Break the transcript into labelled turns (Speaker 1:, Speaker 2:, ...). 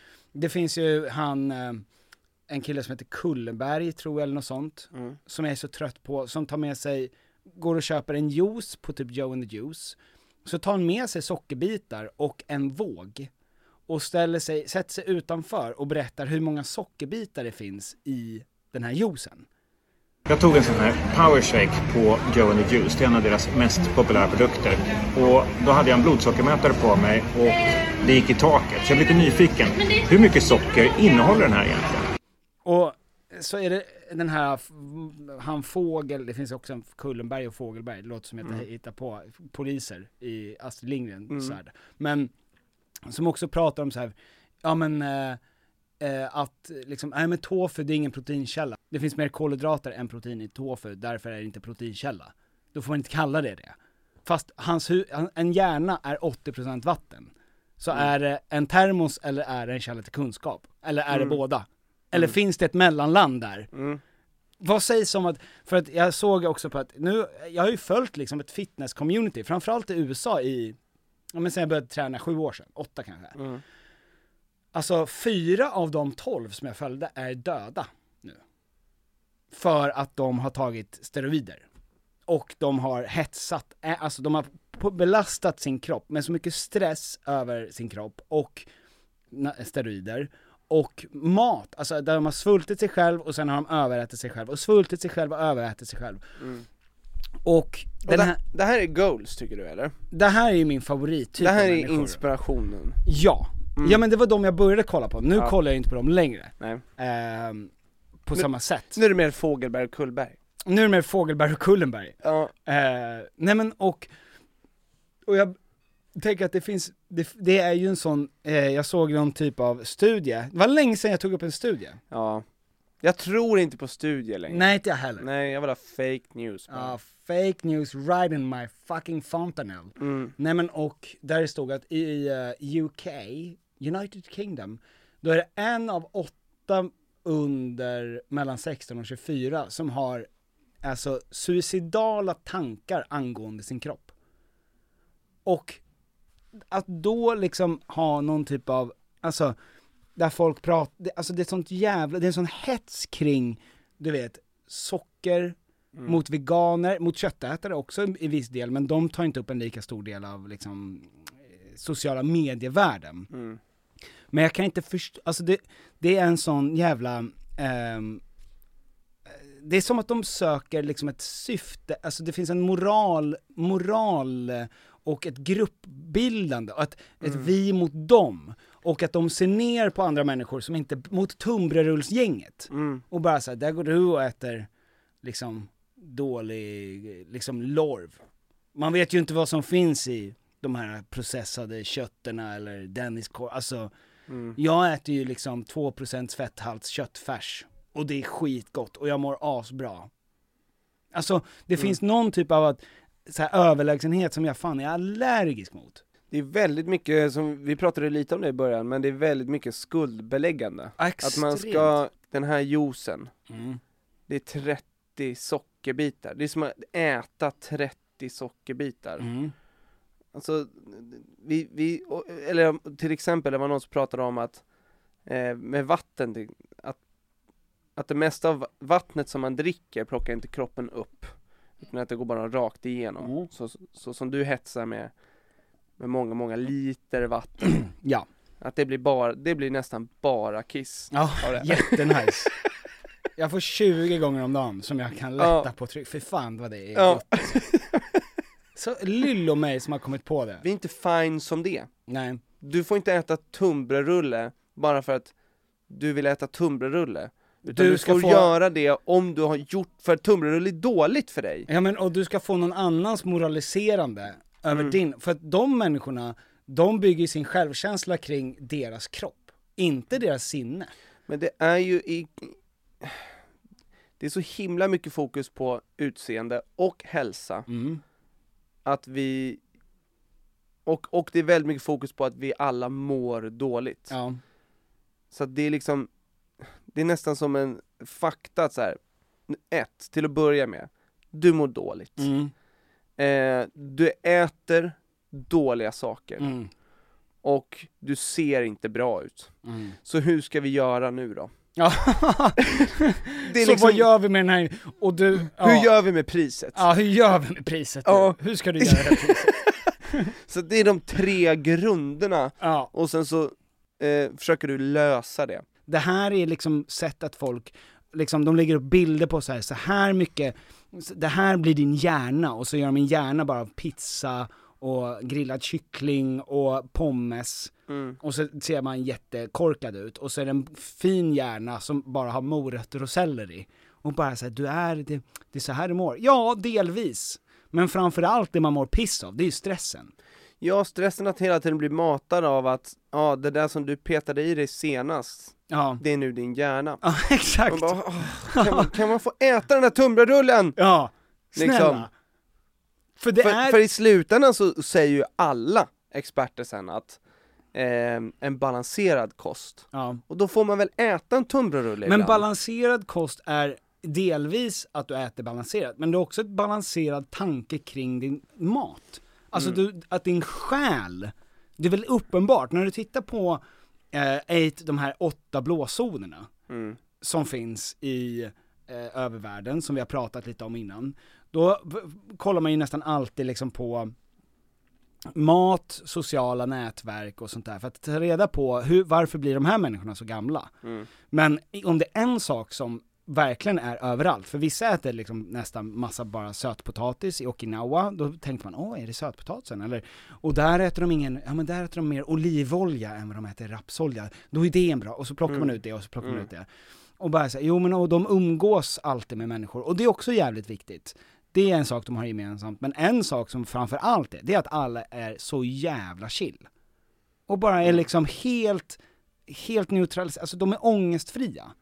Speaker 1: det finns ju han, eh, en kille som heter Kullenberg tror jag eller något sånt,
Speaker 2: Mm.
Speaker 1: som jag är så trött på, som tar med sig, går och köper en juice på typ Joe and the Juice, så tar han med sig sockerbitar och en våg och ställer sig, sätter sig utanför och berättar hur många sockerbitar det finns i den här juicen.
Speaker 3: Jag tog en sån här power shake på Joe and the Juice. Det är en av deras mest populära produkter. Och då hade jag en blodsockermätare på mig och det gick i taket. Så jag blev lite nyfiken. Hur mycket socker innehåller den här egentligen?
Speaker 1: Och så är det den här, han Fågel, det finns också en Kullenberg och Fågelberg, det låter som att jag
Speaker 2: Mm.
Speaker 1: hittar på poliser i Astrid Lindgren
Speaker 2: Mm.
Speaker 1: värld. Men som också pratar om så här, ja men eh, eh, att liksom, nej men tofu det är ingen proteinkälla. Det finns mer kolhydrater än protein i tofu, därför är det inte proteinkälla. Då får man inte kalla det det. Fast hans en hjärna är 80% vatten. Så
Speaker 2: Mm.
Speaker 1: är det en termos eller är det en källa till kunskap? Eller är
Speaker 2: Mm.
Speaker 1: det båda? Eller
Speaker 2: Mm.
Speaker 1: finns det ett mellanland där?
Speaker 2: Mm.
Speaker 1: Vad sägs om att, för att jag såg också på att nu, jag har ju följt liksom ett fitness-community, framförallt i USA i, ja men sen jag började träna sju år sedan, åtta kanske.
Speaker 2: Mm.
Speaker 1: Alltså fyra av de tolv som jag följde är döda nu. För att de har tagit steroider. Och de har hetsat, alltså de har belastat sin kropp med så mycket stress över sin kropp och steroider och mat, alltså där de har svultit sig själv och sen har de överätit sig själv och svultit sig själv och överätit sig själv.
Speaker 2: Mm.
Speaker 1: Och
Speaker 2: Och
Speaker 1: den
Speaker 2: det,
Speaker 1: här,
Speaker 2: det här är goals tycker du eller?
Speaker 1: det här är ju min favorittyp
Speaker 2: det här är inspirationen.
Speaker 1: Ja.
Speaker 2: Mm.
Speaker 1: Ja men det var de jag började kolla på, nu
Speaker 2: Ja.
Speaker 1: kollar jag inte på dem längre.
Speaker 2: Nej.
Speaker 1: Ehm, på
Speaker 2: Nu-
Speaker 1: samma sätt.
Speaker 2: Nu är det mer Fågelberg och Kullberg.
Speaker 1: Nu är det mer Fågelberg och Kullenberg.
Speaker 2: Ja.
Speaker 1: Eh, nej men och, och jag tänker att det finns, det, det är ju en sån, eh, jag såg någon typ av studie, det var länge sedan jag tog upp en studie.
Speaker 2: Ja. Jag tror inte på studier längre.
Speaker 1: Nej inte jag heller.
Speaker 2: Nej, jag vill ha fake news.
Speaker 1: Ja, fake news right in my fucking fontanel.
Speaker 2: Mm.
Speaker 1: Nej men och där det stod att i eh, UK, United Kingdom, då är det en av åtta under mellan 16 och 24 som har alltså suicidala tankar angående sin kropp. Och att då liksom ha någon typ av, alltså där folk pratar, alltså det är sånt jävla, det är en sån hets kring, du vet, socker,
Speaker 2: Mm.
Speaker 1: mot veganer, mot köttätare också i viss del, men de tar inte upp en lika stor del av liksom eh, sociala medievärlden.
Speaker 2: Mm.
Speaker 1: Men jag kan inte förstå, alltså det, det är en sån jävla, ehm, det är som att de söker liksom ett syfte, alltså det finns en moral, moral eh, och ett gruppbildande, och ett, ett vi mot dem. Och att de ser ner på andra människor som inte, mot tunnbrödsrullsgänget. Och bara såhär, där går du och äter liksom dålig, liksom lorv. Man vet ju inte vad som finns i de här processade kötterna eller Denniskorv, alltså jag äter ju liksom 2% fetthalt köttfärs och det är skitgott och jag mår asbra. Alltså det finns någon typ av att, så här, överlägsenhet som jag fan är allergisk mot.
Speaker 2: Det är väldigt mycket, som vi pratade lite om det i början, men det är väldigt mycket skuldbeläggande. Att man ska, den här juicen,
Speaker 1: Mm.
Speaker 2: det är 30 sockerbitar. Det är som att äta 30 sockerbitar.
Speaker 1: Mm.
Speaker 2: Alltså, vi, vi, eller till exempel, det var någon som pratade om att eh, med vatten, att, att det mesta av vattnet som man dricker plockar inte kroppen upp. Utan att det går bara rakt igenom.
Speaker 1: Mm.
Speaker 2: Så, så som du hetsar med, med många, många liter vatten.
Speaker 1: Ja.
Speaker 2: Att det blir bara, det blir nästan bara kiss.
Speaker 1: Ja, jättenice. Jag får 20 gånger om dagen som jag kan lätta
Speaker 2: Ja.
Speaker 1: på tryck, för fan vad det är
Speaker 2: Ja.
Speaker 1: gott. Så lyllo mig som har kommit på det.
Speaker 2: Vi är inte fine som det.
Speaker 1: Nej.
Speaker 2: Du får inte äta tunnbrödsrulle bara för att du vill äta tunnbrödsrulle. Utan
Speaker 1: Du
Speaker 2: du,
Speaker 1: ska
Speaker 2: får
Speaker 1: få-
Speaker 2: göra det om du har gjort, för tunnbrödsrulle är dåligt för dig.
Speaker 1: Ja men och du ska få någon annans moraliserande över
Speaker 2: Mm.
Speaker 1: din, för att de människorna, de bygger sin självkänsla kring deras kropp, inte deras sinne.
Speaker 2: Men det är ju i... Det är så himla mycket fokus på utseende och hälsa.
Speaker 1: Mm.
Speaker 2: Att vi... Och, och det är väldigt mycket fokus på att vi alla mår dåligt.
Speaker 1: Ja.
Speaker 2: Så det är liksom, det är nästan som en fakta att så här. ett, till att börja med, du mår dåligt.
Speaker 1: Mm.
Speaker 2: Eh, du äter dåliga saker.
Speaker 1: Mm.
Speaker 2: Och du ser inte bra ut.
Speaker 1: Mm.
Speaker 2: Så hur ska vi göra nu då? Är
Speaker 1: så
Speaker 2: liksom-
Speaker 1: vad gör vi med den här, och du, ja.
Speaker 2: Hur gör vi med priset?
Speaker 1: Ja, hur gör vi med priset?
Speaker 2: Ja.
Speaker 1: Ja. Hur ska du göra det här priset?
Speaker 2: Så det är de tre grunderna,
Speaker 1: Ja.
Speaker 2: och sen så eh, försöker du lösa det.
Speaker 1: Det här är liksom sätt att folk, liksom de lägger upp bilder på så här, så här mycket, det här blir din hjärna, och så gör de en hjärna bara av pizza och grillad kyckling och pommes.
Speaker 2: Mm.
Speaker 1: Och så ser man jättekorkad ut, och så är det en fin hjärna som bara har morötter och selleri. Och bara såhär, du är, det, det är så här du mår. Ja, delvis. Men framförallt det man mår piss av, det är ju stressen.
Speaker 2: Ja, stressen att hela tiden bli matad av att, ja, det där som du petade i dig senast,
Speaker 1: Ja.
Speaker 2: det är nu din hjärna.
Speaker 1: Ja, exakt.
Speaker 2: Man bara, "Åh, kan, man, kan man få äta den där tunnbrödsrullen?
Speaker 1: Ja, snälla.
Speaker 2: Liksom.
Speaker 1: För det
Speaker 2: för,
Speaker 1: är...
Speaker 2: för i slutändan så säger ju alla experter sen att eh, en balanserad kost,
Speaker 1: Ja.
Speaker 2: och då får man väl äta en tunnbrödsrulle
Speaker 1: Men
Speaker 2: ibland.
Speaker 1: balanserad kost är delvis att du äter balanserat, men det är också ett balanserad tanke kring din mat. Alltså
Speaker 2: Mm.
Speaker 1: du, att din själ, det är väl uppenbart, när du tittar på eh, de här åtta blåzonerna
Speaker 2: Mm.
Speaker 1: som finns i eh, övervärlden, som vi har pratat lite om innan, då kollar man ju nästan alltid liksom på mat, sociala nätverk och sånt där, för att ta reda på hur, varför blir de här människorna så gamla?
Speaker 2: Mm.
Speaker 1: Men om det är en sak som verkligen är överallt, för vissa äter liksom nästan massa bara sötpotatis i Okinawa, då tänkte man åh är det sötpotatisen? Eller, och där äter de ingen, ja men där äter de mer olivolja än vad de äter rapsolja, då är det en bra, och så plockar man
Speaker 2: Mm.
Speaker 1: ut det och så plockar man
Speaker 2: Mm.
Speaker 1: ut det. Och bara säga, jo men och de umgås alltid med människor, och det är också jävligt viktigt. Det är en sak de har gemensamt, men en sak som framför allt är, det är att alla är så jävla chill. Och bara är liksom helt, helt neutraliserade, alltså de är ångestfria.